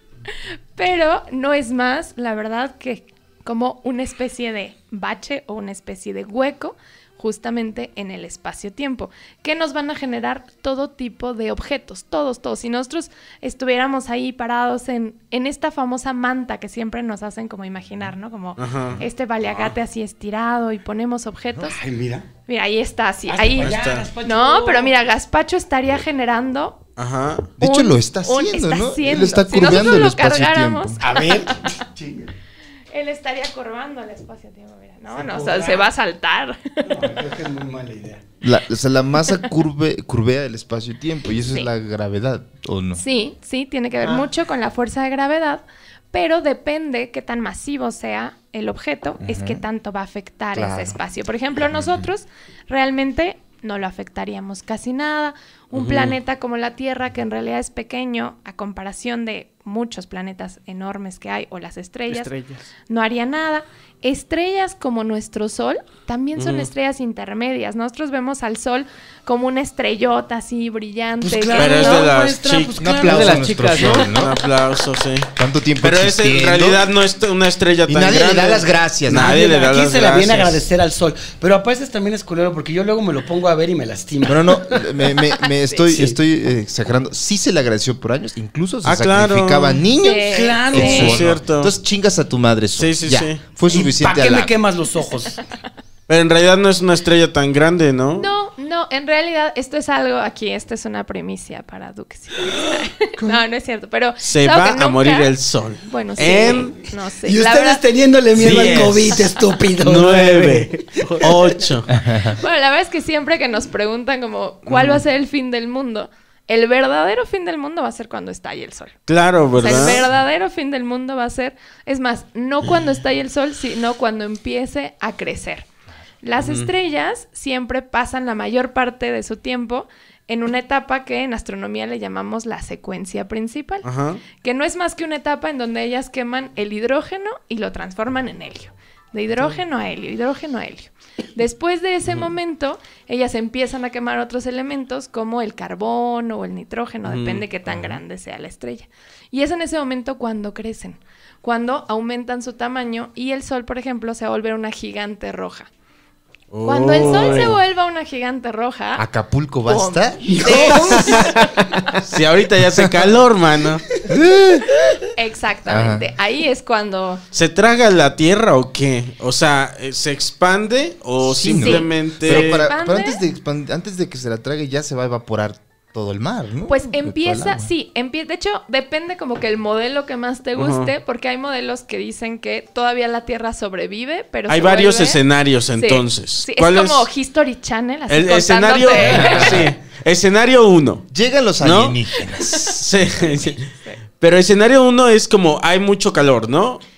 Pero no es más, la verdad, que como una especie de bache o una especie de hueco justamente en el espacio-tiempo, que nos van a generar todo tipo de objetos, todos, todos. Si nosotros estuviéramos ahí parados en, en esta famosa manta que siempre nos hacen como imaginar, ¿no? Como este baleagate así estirado y ponemos objetos. Ay, mira. Mira, ahí está, así. Hazte Ahí. para allá, está. Gaspacho. No, pero mira, Gaspacho estaría generando Ajá. De hecho, un- lo está un- haciendo, está ¿no? haciendo. Él está Si nosotros curveando el lo cargáramos, espacio-tiempo. A ver. Él estaría curvando el espacio-tiempo, mira. No, no, o sea, se va a saltar. No, creo que es muy mala idea. La, o sea, la masa curve, curvea el espacio-tiempo y eso Sí. es la gravedad, ¿o no? Sí, sí, tiene que ver mucho con la fuerza de gravedad, pero depende qué tan masivo sea el objeto, es que tanto va a afectar ese espacio. Por ejemplo, nosotros realmente no lo afectaríamos casi nada. Un planeta como la Tierra, que en realidad es pequeño a comparación de muchos planetas enormes que hay o las estrellas, Estrellas. no haría nada. Estrellas como nuestro Sol también son estrellas intermedias. Nosotros vemos al Sol como una estrellota así brillante. que- Pero Pues es Pues ¿no? de las maestra, chicas. pues Un aplauso de las a nuestro chicas, ¿no? sol, ¿no? Un aplauso, sí. Tanto tiempo Pero es en existiendo. realidad no es t- una estrella Y tan nadie le grande. da las gracias, ¿no? Nadie le da Aquí las se gracias. la viene a agradecer al sol. Pero a veces también es culero porque yo luego me lo pongo a ver y me lastima. Pero no, me, me- me estoy, Sí. estoy eh, exagerando. Sí se le agradeció por años, incluso se Ah, claro. sacrificaban niños. Sí, Claro. en su sí. Sí, honor. cierto. Entonces chingas a tu madre. Sol. Sí, sí, Ya, sí. Fue ¿Para suficiente qué me halago. quemas los ojos? Pero en realidad no es una estrella tan grande, ¿no? No, no, en realidad esto es algo aquí, esta es una primicia para Duque. sí. no, no es cierto, pero Se claro va que a morir nunca- el sol. Bueno, sí, En no sé. y la ustedes verdad, teniéndole miedo Diez. al COVID, estúpido. Nueve, ocho. Bueno, la verdad es que siempre que nos preguntan como cuál va a ser el fin del mundo, el verdadero fin del mundo va a ser cuando estalle el sol. Claro, O sea, ¿verdad? el verdadero fin del mundo va a ser, es más, no cuando estalle el sol, sino cuando empiece a crecer. Las estrellas siempre pasan la mayor parte de su tiempo en una etapa que en astronomía le llamamos la secuencia principal, Ajá. que no es más que una etapa en donde ellas queman el hidrógeno y lo transforman en helio. De hidrógeno a helio, hidrógeno a helio. Después de ese momento, ellas empiezan a quemar otros elementos como el carbono o el nitrógeno, depende qué tan grande sea la estrella. Y es en ese momento cuando crecen, cuando aumentan su tamaño y el Sol, por ejemplo, se va a volver una gigante roja. Cuando el Sol se vuelva una gigante roja, Acapulco va a estar. Si ahorita ya hace calor, mano. exactamente, ahí es cuando ¿Se traga la tierra o qué? O sea, eh, ¿se expande o Sí, ¿no? simplemente. Pero, para, expande. pero antes, de expand- antes de que se la trague ya se va a evaporar todo el mar, ¿no? Pues Uh, Todo el empieza, agua. sí, empie- de hecho depende como que el modelo que más te guste, porque hay modelos que dicen que todavía la Tierra sobrevive, pero Hay se varios vuelve- escenarios Sí, entonces. sí, ¿Cuál es como es History Channel, así el contándote- escenario? sí. Escenario 1. Llegan los ¿No? alienígenas. Pero escenario 1 es como hay mucho calor, ¿no?